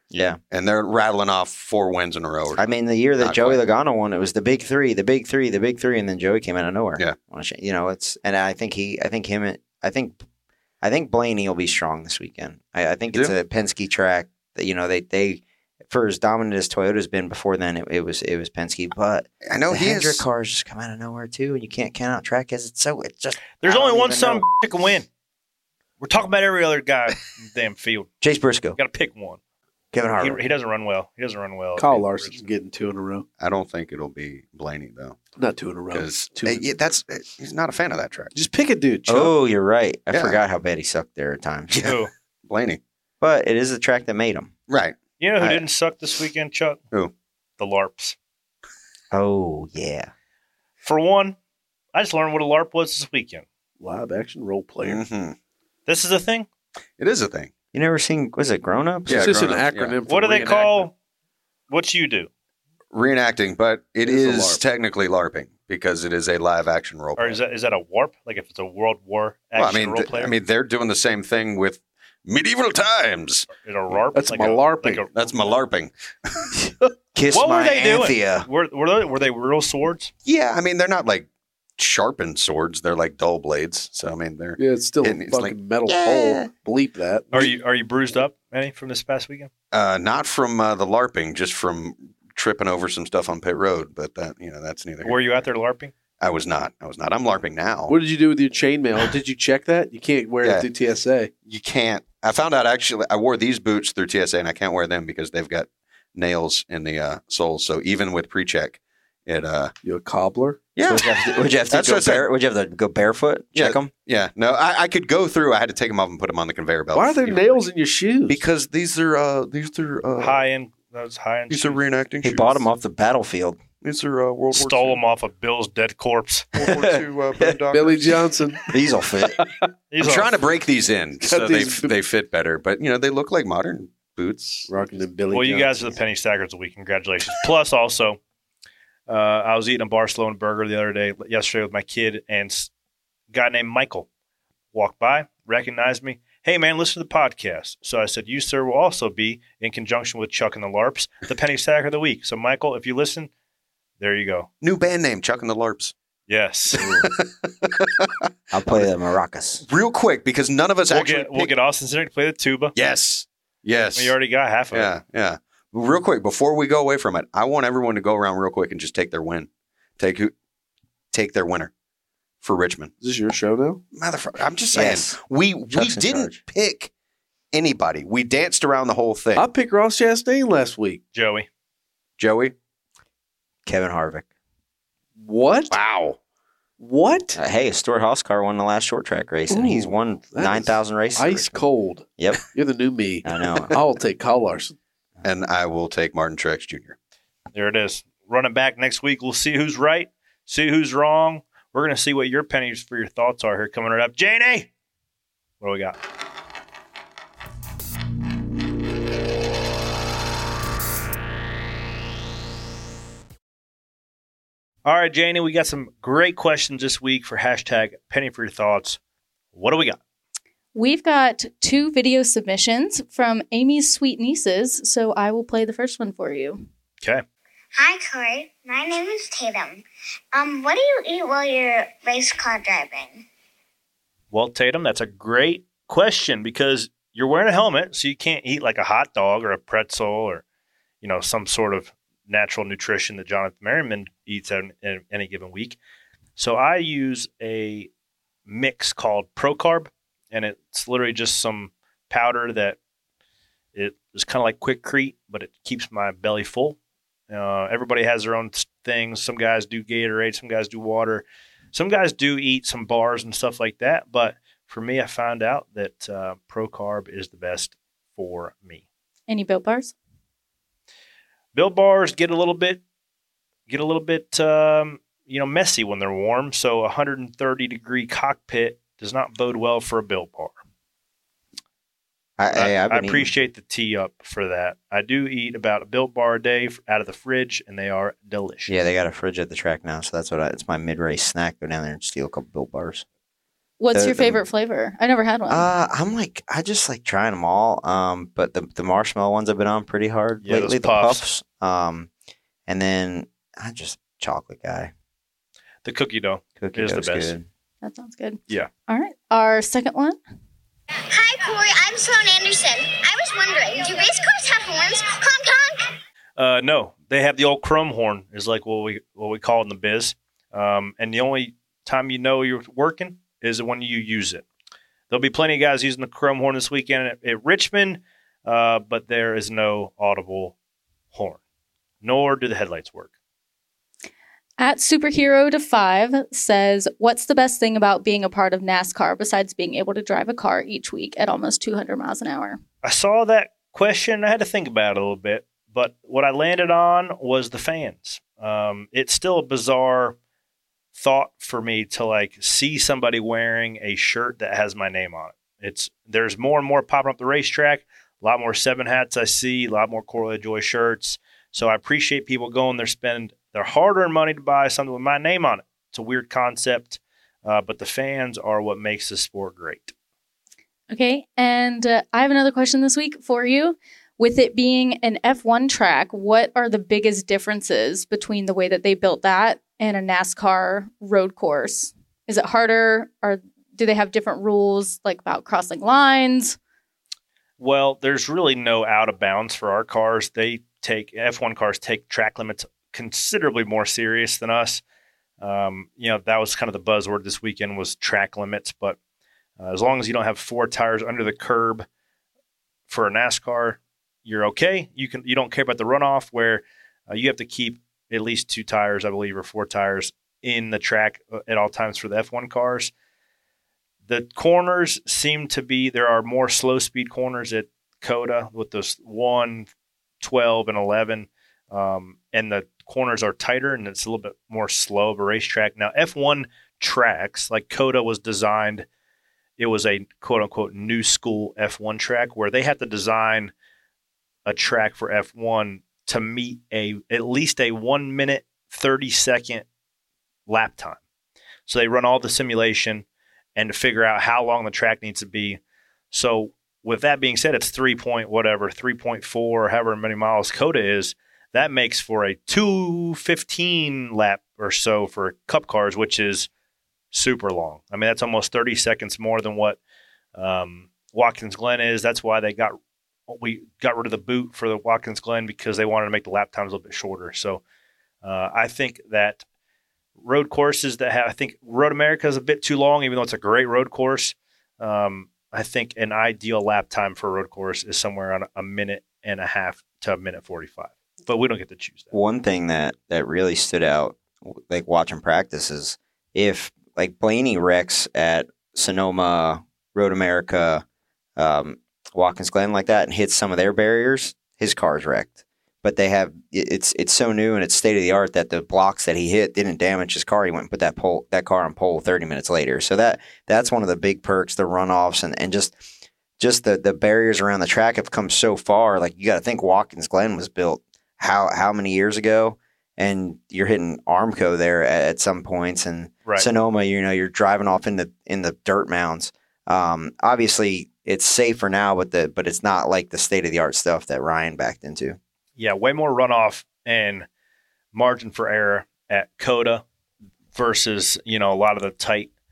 Yeah, and they're rattling off four wins in a row. I mean, the year that Joey quite. Logano won, it was the big three, the big three, the big three, and then Joey came out of nowhere. Yeah. On a sh- you know, it's and I think he, I think him, I think, I think Blaney will be strong this weekend. I, I think You it's do? a Penske track that you know they they. For as dominant as Toyota's been before then, it, it was it was Penske, but I know the he Hendrick is. cars just come out of nowhere too, and you can't count out track as it's so it's just There's only one even son that can win. We're talking about every other guy in the damn field. Chase Briscoe, Got to pick one. Kevin He, Harvick. he doesn't run well. He doesn't run well. Kyle in Larson's Richmond. getting two in a row. I don't think it'll be Blaney though, Not two in a row. because Two. in- that's he's not a fan of that track. Just pick a dude. Chuck. oh, you're right. I Yeah. forgot how bad he sucked there at times. Who? Blaney, But it is the track that made him. right? You know who I- didn't suck this weekend, Chuck? Who? The LARPs. Oh yeah. For one, I just learned what a LARP was this weekend. Live action role player. hmm This is a thing. It is a thing. You never seen was it grown ups? Yeah, it's just an grown-ups, yeah. acronym. For What do they call what you do? Reenacting, but it It is is LARP. technically LARPing because it is a live action role. Or is that is that a warp? Like if it's a World War action well, I mean, role th- player? I mean, they're doing the same thing with medieval times. is it a LARP? That's like malarping. A, like That's malarping. Kiss What were my they doing? Anthea. a, were, were, they, were they real swords? Yeah, I mean, they're not like sharpened swords; they're like dull blades. So I mean, they're Yeah, it's still And a it's fucking like, metal yeah. pole. Bleep that. Are you are you bruised up any from this past weekend? uh, not from uh, the larping, just from tripping over some stuff on pit road. But that you know, that's neither. here. Were you out there LARPing? I was not. I was not. I'm LARPing now. What did you do with your chainmail? Did you check that? You can't wear Yeah. it through TSA. you can't. I found out actually. I wore these boots through TSA, and I can't wear them because they've got nails in the uh, soles. So even with pre-check, it. uh You a cobbler? Yeah, Would you have to, would you have to go what I said. bare, would you have to go barefoot? Check Yeah. them. yeah. No, I, I could go through. I had to take them off and put them on the conveyor belt. Why are there nails in your shoes? Because these are uh these are uh, high end. Those high end. These are reenacting. He shoes. bought them off the battlefield. These are uh, World Stole War them off of Bill's dead corpse. World War II uh. Billy Johnson. These will fit. These I'm are- trying to break these in so they these- they fit better, but you know they look like modern boots. Rocking the Billy Well, you guys Johnson. are the penny stackers of the week. Congratulations. Plus, also, uh, I was eating a Barcelona burger the other day, yesterday with my kid, and s- a guy named Michael walked by, recognized me. Hey, man, listen to the podcast. So I said, You, sir, will also be in conjunction with Chuck and the LARPs, the penny stacker of the week. So, Michael, if you listen, there you go. New band name, Chuck and the Larps. Yes. I'll play the maracas. Real quick, because none of us we'll actually. get, we'll get Austin Center to play the tuba. yes, yes. We already got half of it. Yeah, yeah. Real quick, before we go away from it, I want everyone to go around real quick and just take their win. Take who? Take their winner for Richmond. Is this your show now? Motherfucker, I'm just saying. Yes. We we Chuck's in didn't charge. pick anybody. We danced around the whole thing. I picked Ross Chastain last week. Joey. Joey. Kevin Harvick. What? Wow. What? Uh, hey, Stuart Hoskar won the last short track race, and he's won that nine races. Ice cold. Yep, You're the new me. I know. I'll take Kyle Larson. And I will take Martin Truex Jr. There it is. Running back next week. We'll see who's right, see who's wrong. We're going to see what your pennies for your thoughts are here coming right up. Janie, what do we got? All right, Janie, we got some great questions this week for hashtag penny for your thoughts. What do we got? We've got two video submissions from Amy's sweet nieces, so I will play the first one for you. Okay. Hi, Corey. My name is Tatum. Um, what do you eat while you're race car driving? Well, Tatum, that's a great question because you're wearing a helmet, so you can't eat like a hot dog or a pretzel or, you know, some sort of natural nutrition that Jonathan Merriman eats in, in any given week. So I use a mix called ProCarb, and it's literally just some powder that it is kind of like Quikrete, but it keeps my belly full. Uh, everybody has their own things. Some guys do Gatorade, some guys do water, some guys do eat some bars and stuff like that. But for me, I found out that uh, ProCarb is the best for me. Any built bars? Built bars get a little bit get a little bit um, you know messy when they're warm. So a 130 degree cockpit does not bode well for a built bar. I, I, I been eating- appreciate the tee up for that. I do eat about a built bar a day out of the fridge, and they are delicious. Yeah, they got a fridge at the track now, so that's what I, it's my mid race snack. Go down there and steal a couple built bars. What's The- your the- favorite flavor? I never had one. Uh, I'm like, I just like trying them all. Um, but the the marshmallow ones I've been on pretty hard Yeah, those lately. The puffs. puffs. Um, and then I just chocolate guy. The cookie dough Cookie is the best. good. that sounds good. Yeah. All right. Our second one. Hi, Corey. I'm Sloan Anderson. I was wondering, do race cars have horns? Honk honk. Uh, no, they have the old chrome horn, is like what we what we call it in the biz. Um, and the only time you know you're working is when you use it. There'll be plenty of guys using the chrome horn this weekend at, at Richmond, uh, but there is no audible horn, nor do the headlights work. At Superhero to Five says, What's the best thing about being a part of NASCAR besides being able to drive a car each week at almost 200 miles an hour? I saw that question. I had to think about it a little bit, but what I landed on was the fans. Um, it's still a bizarre thought for me to like see somebody wearing a shirt that has my name on it. It's there's more and more popping up the racetrack. A lot more seven hats I see. A lot more Corey LaJoie shirts. So I appreciate people going there spend their hard-earned money to buy something with my name on it. It's a weird concept, uh, but the fans are what makes the sport great. Okay. And uh, I have another question this week for you. With it being an F1 track, what are the biggest differences between the way that they built that and a NASCAR road course? Is it harder or do they have different rules like about crossing lines? Well, there's really no out of bounds for our cars. They take F1 cars take track limits considerably more serious than us. Um, you know, that was kind of the buzzword this weekend was track limits. But uh, as long as you don't have four tires under the curb for a NASCAR, you're okay. You can you don't care about the runoff where uh, you have to keep at least two tires, I believe, or four tires in the track uh, at all times for the F1 cars. The corners seem to be there are more slow speed corners at COTA with those 1, 12, and 11. Um, and the corners are tighter and it's a little bit more slow of a racetrack. Now, F1 tracks, like COTA was designed, it was a quote unquote new school F1 track where they had to design a track for F1 to meet a at least a one minute, 30 second lap time. So they run all the simulation and to figure out how long the track needs to be. So with that being said, it's three point whatever, 3.4 or however many miles COTA is. That makes for a 215 lap or so for cup cars, which is super long. I mean, that's almost 30 seconds more than what um, Watkins Glen is. That's why they got we got rid of the boot for the Watkins Glen because they wanted to make the lap times a little bit shorter. So uh, I think that road courses that have, I think Road America is a bit too long, even though it's a great road course. Um, I think an ideal lap time for a road course is somewhere on a minute and a half to a minute 45. But we don't get to choose that. One thing that that really stood out, like watching practice, is if like Blaney wrecks at Sonoma, Road America, um, Watkins Glen like that, and hits some of their barriers, his car's wrecked. But they have it's it's so new and it's state of the art that the blocks that he hit didn't damage his car. He went and put that pole that car on pole thirty minutes later. So that that's one of the big perks, the runoffs and, and just just the the barriers around the track have come so far. Like you got to think Watkins Glen was built how how many years ago, and you're hitting Armco there at, at some points, and Right. Sonoma, you know, you're driving off in the in the dirt mounds. Um, obviously, it's safer now, but the but it's not like the state of the art stuff that Ryan backed into. yeah, way more runoff and margin for error at COTA versus you know a lot of the tight.